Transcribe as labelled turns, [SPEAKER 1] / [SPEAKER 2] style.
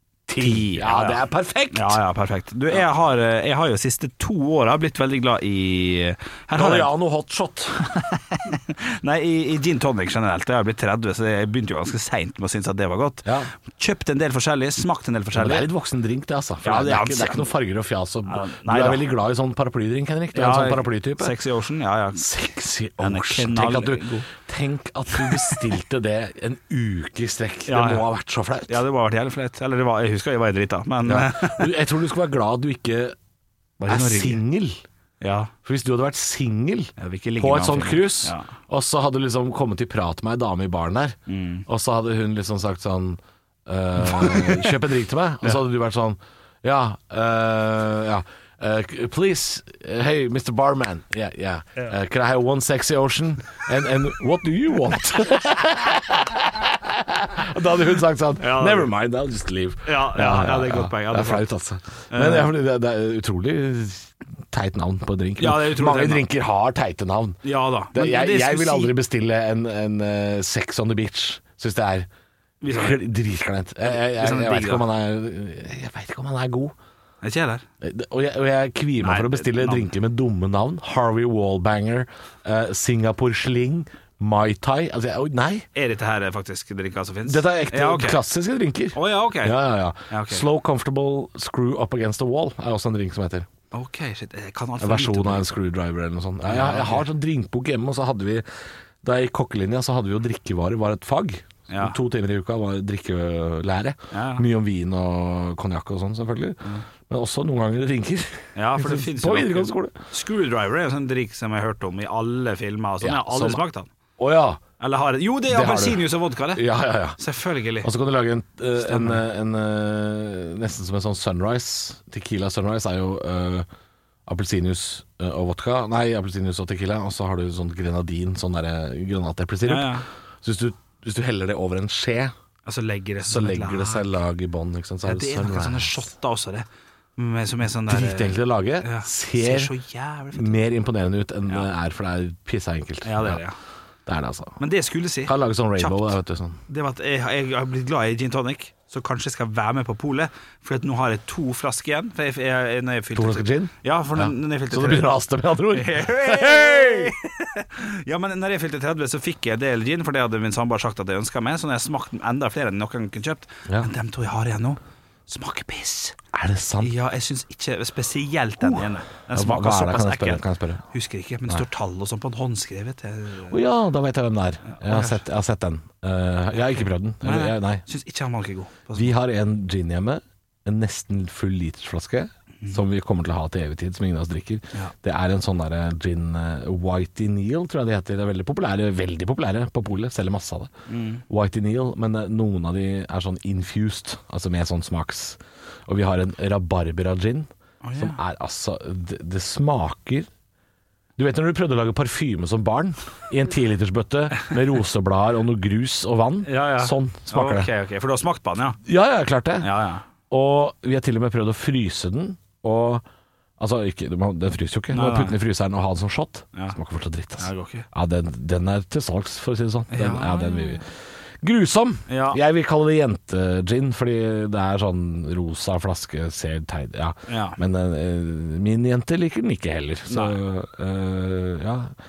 [SPEAKER 1] Ti. Ja,
[SPEAKER 2] Ja, ja.
[SPEAKER 1] det er perfekt!
[SPEAKER 2] ja, ja, perfekt. Du, jeg har, eh, jeg har jo de siste to åra blitt veldig glad i Her har jeg
[SPEAKER 1] Galliano hotshot.
[SPEAKER 2] Nei, i, i gin tonic generelt. Jeg har blitt 30, så jeg begynte jo ganske seint med å synes at det var godt.
[SPEAKER 1] Ja.
[SPEAKER 2] Kjøpt en del forskjellig, smakt en del
[SPEAKER 1] Det er
[SPEAKER 2] forskjellig.
[SPEAKER 1] litt voksen drink, det, altså. For
[SPEAKER 2] Ja,
[SPEAKER 1] det,
[SPEAKER 2] det
[SPEAKER 1] er
[SPEAKER 2] er
[SPEAKER 1] ikke, det er ikke noe farger og fjas. Og,
[SPEAKER 2] Ja,
[SPEAKER 1] du
[SPEAKER 2] nei
[SPEAKER 1] er
[SPEAKER 2] da.
[SPEAKER 1] veldig glad i sånn paraplydrink, Henrik. Du er
[SPEAKER 2] Ja,
[SPEAKER 1] en sånn paraplytype.
[SPEAKER 2] Sexy Ocean, ja ja.
[SPEAKER 1] Sexy
[SPEAKER 2] Den er
[SPEAKER 1] ocean. Tenk at, du,
[SPEAKER 2] knallgod.
[SPEAKER 1] tenk at du bestilte det en uke i strekk.
[SPEAKER 2] Ja,
[SPEAKER 1] Det
[SPEAKER 2] ja.
[SPEAKER 1] må ha vært så flaut.
[SPEAKER 2] Ja, det må ha vært jævlig flaut. Eller det var, jeg husker jeg var drita, men ja.
[SPEAKER 1] Du- Jeg tror du skal være glad du ikke er singel.
[SPEAKER 2] Ja.
[SPEAKER 1] For hvis du hadde vært singel
[SPEAKER 2] Jeg vil ikke ligge
[SPEAKER 1] på
[SPEAKER 2] med
[SPEAKER 1] et
[SPEAKER 2] han
[SPEAKER 1] sånt
[SPEAKER 2] fyren.
[SPEAKER 1] cruise,
[SPEAKER 2] Ja.
[SPEAKER 1] og så hadde du liksom kommet i prat med ei dame i baren der,
[SPEAKER 2] Mm.
[SPEAKER 1] og så hadde hun liksom sagt sånn eh, Kjøp en drink til meg. Og så hadde du vært sånn Ja, eh, ja. eh, please, eh, hey, Mr. Barman. Yeah, yeah. Eh, can I have one sexy ocean? And, and what do you want? Og da hadde hun sagt sånn
[SPEAKER 2] Ja, det-
[SPEAKER 1] Never mind, I'll just leave.
[SPEAKER 2] Ja, ja, ja, det er godt poeng, ja,
[SPEAKER 1] det
[SPEAKER 2] det
[SPEAKER 1] er
[SPEAKER 2] er
[SPEAKER 1] flaut, altså.
[SPEAKER 2] Eh.
[SPEAKER 1] Men det er, fordi det, det er utrolig teit navn på en drink.
[SPEAKER 2] Ja, det er utrolig
[SPEAKER 1] Mange
[SPEAKER 2] teit navn.
[SPEAKER 1] drinker har teite navn.
[SPEAKER 2] Ja da.
[SPEAKER 1] Det,
[SPEAKER 2] Men
[SPEAKER 1] jeg,
[SPEAKER 2] det
[SPEAKER 1] jeg
[SPEAKER 2] skulle
[SPEAKER 1] vil aldri
[SPEAKER 2] si-
[SPEAKER 1] bestille en, en eh, Sex on the Beach. Syns det er
[SPEAKER 2] Hvis han-
[SPEAKER 1] kl- dritkleint. Jeg, jeg,
[SPEAKER 2] Hvis
[SPEAKER 1] jeg,
[SPEAKER 2] han er
[SPEAKER 1] jeg veit
[SPEAKER 2] digg,
[SPEAKER 1] ikke om han er Jeg vet ikke om han er god.
[SPEAKER 2] Er Ikke jeg der?
[SPEAKER 1] Det- Og jeg, og jeg kvier meg
[SPEAKER 2] Nei,
[SPEAKER 1] for å bestille
[SPEAKER 2] navn.
[SPEAKER 1] drinker med dumme navn. Harvey Wallbanger, eh, Singapore Sling, Mai Tai altså, jeg, oi, Nei!
[SPEAKER 2] Er dette her eh, faktisk drinker som finnes?
[SPEAKER 1] Dette er ekte
[SPEAKER 2] ja, ok.
[SPEAKER 1] klassiske drinker.
[SPEAKER 2] Å ja, ok.
[SPEAKER 1] Ja, ja, ja.
[SPEAKER 2] Ja, ok.
[SPEAKER 1] Slow Comfortable Screw Up Against a Wall er også en drink som heter.
[SPEAKER 2] Ok, shit. Jeg kan alt
[SPEAKER 1] En
[SPEAKER 2] for lite
[SPEAKER 1] versjon
[SPEAKER 2] om
[SPEAKER 1] av en
[SPEAKER 2] det.
[SPEAKER 1] screwdriver eller noe sånt. Jeg, jeg, jeg har sånn drinkbok hjemme, og så hadde vi da jeg gikk kokkelinja, så hadde vi jo drikkevarer var et fag.
[SPEAKER 2] Ja.
[SPEAKER 1] To timer i uka var drikkelære.
[SPEAKER 2] Ja.
[SPEAKER 1] Mye om vin og konjakk og sånn, selvfølgelig. Men også noen ganger drinker.
[SPEAKER 2] Ja, for det finnes
[SPEAKER 1] På
[SPEAKER 2] jo
[SPEAKER 1] videregående
[SPEAKER 2] noen-
[SPEAKER 1] skole.
[SPEAKER 2] Screwdriver er jo en sånn drikk som jeg har hørt om i alle filmer. Og sånn.
[SPEAKER 1] Ja,
[SPEAKER 2] jeg har aldri
[SPEAKER 1] som-
[SPEAKER 2] smakt den.
[SPEAKER 1] Å ja.
[SPEAKER 2] Eller har jeg- Jo, det er
[SPEAKER 1] Det har du.
[SPEAKER 2] appelsinjuice og vodka, det.
[SPEAKER 1] Ja, ja, ja.
[SPEAKER 2] Selvfølgelig.
[SPEAKER 1] Og så kan du lage en, eh, en, eh, en eh, Nesten som en sånn sunrise. Tequila sunrise er jo eh, appelsinjuice eh, og vodka. Nei, appelsinjuice og tequila, og så har du sånn grenadin, sånn derre granateplesirup.
[SPEAKER 2] Ja, ja.
[SPEAKER 1] Så hvis du, hvis du heller det over en skje,
[SPEAKER 2] Og så legger det
[SPEAKER 1] så
[SPEAKER 2] som et
[SPEAKER 1] legger det
[SPEAKER 2] lag.
[SPEAKER 1] seg lag i bånn. ikke sant? Så
[SPEAKER 2] ja,
[SPEAKER 1] har du
[SPEAKER 2] Det er noen
[SPEAKER 1] sunrise.
[SPEAKER 2] sånne shotter også, det. Med, som er sånn der
[SPEAKER 1] Dritenkelt å lage.
[SPEAKER 2] Ja,
[SPEAKER 1] Ser,
[SPEAKER 2] så jævlig fett ut.
[SPEAKER 1] mer imponerende ut enn det er, for det er pissa enkelt.
[SPEAKER 2] Ja, det er det, ja.
[SPEAKER 1] Det er det, altså.
[SPEAKER 2] Men det jeg skulle si
[SPEAKER 1] Kan lage sånn rainbow.
[SPEAKER 2] Kjapt.
[SPEAKER 1] da, Vet du, sånn.
[SPEAKER 2] det var at jeg, jeg har blitt glad i gin tonic, så kanskje jeg skal være med på polet. For at nå har jeg to flasker igjen. For jeg, jeg, når jeg fylte,
[SPEAKER 1] To flasker gin?
[SPEAKER 2] Ja, for
[SPEAKER 1] Ja.
[SPEAKER 2] når, når jeg fylte
[SPEAKER 1] Så det begynner å haste, med andre ord.
[SPEAKER 2] Hey! ja, men når jeg fylte 30, så fikk jeg en del gin, for det hadde min samboer sagt at jeg ønska meg. Så når jeg smakte enda flere enn noen kunne kjøpt.
[SPEAKER 1] Ja.
[SPEAKER 2] Men dem to jeg har igjen nå, smaker piss.
[SPEAKER 1] Er det sant?
[SPEAKER 2] Ja, jeg syns ikke spesielt den ene. Den
[SPEAKER 1] Oh. hva-
[SPEAKER 2] smaker
[SPEAKER 1] hva er det?
[SPEAKER 2] såpass
[SPEAKER 1] Kan jeg spørre?
[SPEAKER 2] ekkelt.
[SPEAKER 1] Kan jeg spørre?
[SPEAKER 2] Husker ikke, men det står tall og sånn på den håndskrevet.
[SPEAKER 1] Å
[SPEAKER 2] Jeg,
[SPEAKER 1] ja, da vet jeg hvem det er. Jeg har sett, jeg har sett den. Eh, jeg har ikke prøvd den. Eller, jeg, nei.
[SPEAKER 2] Syns ikke han var like god. på-
[SPEAKER 1] Vi har en gin hjemme, en nesten full litersflaske, som vi kommer til å ha til evig tid, som ingen av oss drikker.
[SPEAKER 2] Mhm. Ja.
[SPEAKER 1] Det er en sånn derre gin eh, Whitey Neal, tror jeg det heter. Det er veldig populære, veldig populære på polet. Selger masse av det.
[SPEAKER 2] Mm.
[SPEAKER 1] Whitey Neal, men eh, noen av de er sånn infused, altså med sånn smaks. Og vi har en rabarbra-gin,
[SPEAKER 2] Å, ja.
[SPEAKER 1] som er altså det, det smaker du vet når du prøvde å lage parfyme som barn, i en tilitersbøtte med roseblader og noe grus og vann?
[SPEAKER 2] Ja, ja.
[SPEAKER 1] Sånn smaker det.
[SPEAKER 2] Ok, ok, For du har smakt på den, ja?
[SPEAKER 1] Ja, ja, klart det.
[SPEAKER 2] Ja, ja.
[SPEAKER 1] Og vi har til og med prøvd å fryse den, og Altså, ikke, du må- den fryser jo ikke. Du må
[SPEAKER 2] Nei, nei.
[SPEAKER 1] putte den i fryseren og ha den som shot.
[SPEAKER 2] Ja.
[SPEAKER 1] Smaker fortsatt dritt, altså.
[SPEAKER 2] Ja, det går ikke.
[SPEAKER 1] Ja, den, den er til salgs, for å si det sånn. Den, ja.
[SPEAKER 2] Ja.
[SPEAKER 1] den vil vi. Grusom!
[SPEAKER 2] Ja.
[SPEAKER 1] Jeg vil kalle det jentegin, fordi det er sånn rosa flaske, ser tegn ja.
[SPEAKER 2] Ja.
[SPEAKER 1] Men eh, min jente liker den ikke heller, så eh, ja.